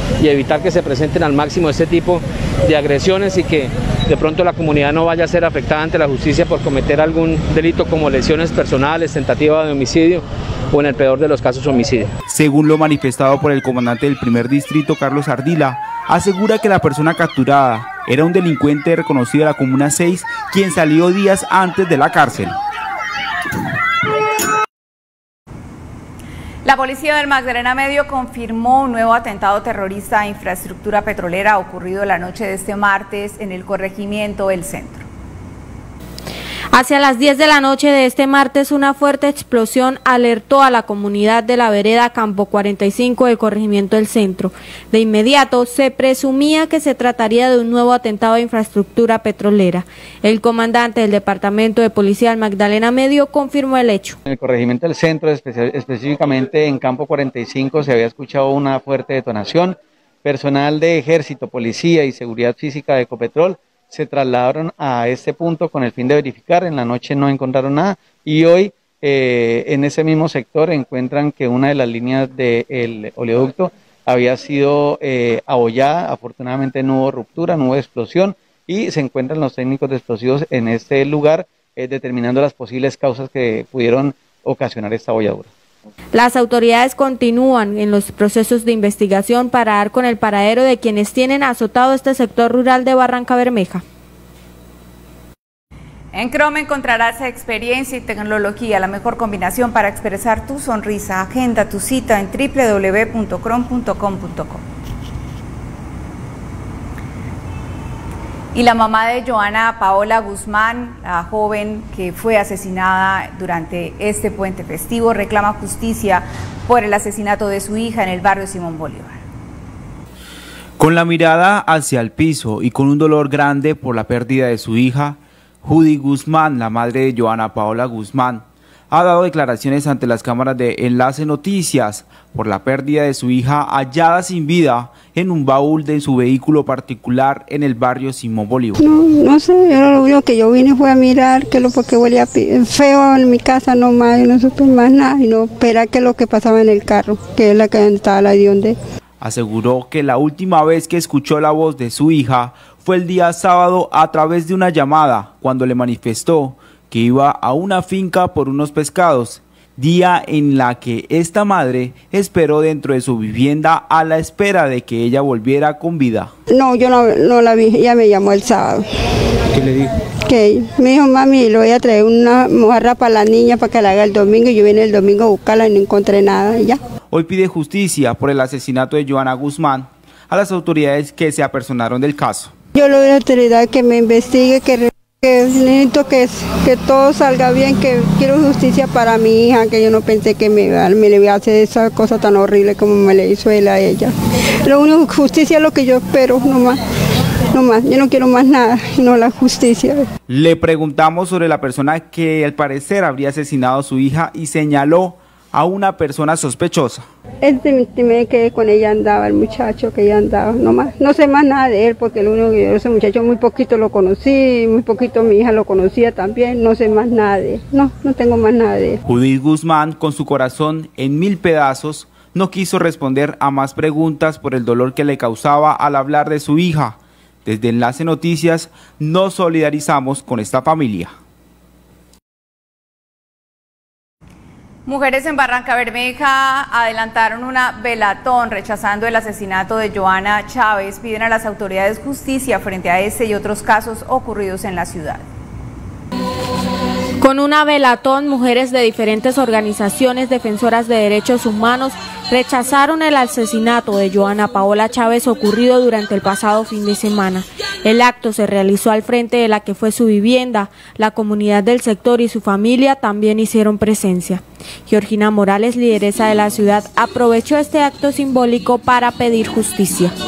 y evitar que se presenten al máximo este tipo de agresiones y que de pronto la comunidad no vaya a ser afectada ante la justicia por cometer algún delito como lesiones personales, tentativa de homicidio o en el peor de los casos homicidio. Según lo manifestado por el comandante del primer distrito, Carlos Ardila, asegura que la persona capturada era un delincuente reconocido de la Comuna 6, quien salió días antes de la cárcel. La policía del Magdalena Medio confirmó un nuevo atentado terrorista a infraestructura petrolera ocurrido la noche de este martes en el corregimiento El Centro. Hacia las 10 de la noche de este martes, una fuerte explosión alertó a la comunidad de la vereda Campo 45 del corregimiento del centro. De inmediato, se presumía que se trataría de un nuevo atentado a infraestructura petrolera. El comandante del Departamento de Policía Magdalena Medio confirmó el hecho. En el corregimiento del centro, específicamente en Campo 45, se había escuchado una fuerte detonación. Personal de ejército, policía y seguridad física de Ecopetrol se trasladaron a este punto con el fin de verificar, en la noche no encontraron nada. Y hoy eh, en ese mismo sector encuentran que una de las líneas del oleoducto había sido eh, abollada, afortunadamente no hubo ruptura, no hubo explosión. Y se encuentran los técnicos de explosivos en este lugar eh, determinando las posibles causas que pudieron ocasionar esta abolladura. Las autoridades continúan en los procesos de investigación para dar con el paradero de quienes tienen azotado este sector rural de Barranca Bermeja. En Chrome encontrarás experiencia y tecnología, la mejor combinación para expresar tu sonrisa. Agenda tu cita en www.chrome.com.co. Y la mamá de Joana Paola Guzmán, la joven que fue asesinada durante este puente festivo, reclama justicia por el asesinato de su hija en el barrio Simón Bolívar. Con la mirada hacia el piso y con un dolor grande por la pérdida de su hija, Judy Guzmán, la madre de Joana Paola Guzmán, ha dado declaraciones ante las cámaras de Enlace Noticias por la pérdida de su hija hallada sin vida en un baúl de su vehículo particular en el barrio Simón Bolívar. No, no sé, yo lo único que yo vine fue a mirar que lo porque huele feo en mi casa nomás y no supe más nada y no esperar que lo que pasaba en el carro, que es la que estaba la de Aseguró que la última vez que escuchó la voz de su hija fue el día sábado a través de una llamada cuando le manifestó que iba a una finca por unos pescados, día en la que esta madre esperó dentro de su vivienda a la espera de que ella volviera con vida. No, yo no, la vi, ella me llamó el sábado. ¿Qué le dijo? Que me dijo, mami, le voy a traer una mojarra para la niña para que la haga el domingo. Y yo vine el domingo a buscarla y no encontré nada. Ya. Hoy pide justicia por el asesinato de Joana Guzmán a las autoridades que se apersonaron del caso. Yo le doy a la autoridad que me investigue, que que necesito que, que todo salga bien, que quiero justicia para mi hija, que yo no pensé que me, me le iba a hacer esa cosa tan horrible como me le hizo él a ella. Lo único, justicia es lo que yo espero, no más. No más, yo no quiero más nada, no la justicia. Le preguntamos sobre la persona que al parecer habría asesinado a su hija y señaló a una persona sospechosa. Este me quedé con ella andaba, el muchacho que ella andaba, no más, no sé más nada de él porque lo único que yo, ese muchacho muy poquito lo conocí, muy poquito mi hija lo conocía también, no sé más nada de él, no, no tengo más nada de él. Judith Guzmán, con su corazón en mil pedazos, no quiso responder a más preguntas por el dolor que le causaba al hablar de su hija. Desde Enlace Noticias nos solidarizamos con esta familia. Mujeres en Barranca Bermeja adelantaron una velatón rechazando el asesinato de Joana Chávez. Piden a las autoridades justicia frente a este y otros casos ocurridos en la ciudad. Con una velatón, mujeres de diferentes organizaciones defensoras de derechos humanos rechazaron el asesinato de Joana Paola Chávez ocurrido durante el pasado fin de semana. El acto se realizó al frente de la que fue su vivienda. La comunidad del sector y su familia también hicieron presencia. Georgina Morales, lideresa de la ciudad, aprovechó este acto simbólico para pedir justicia.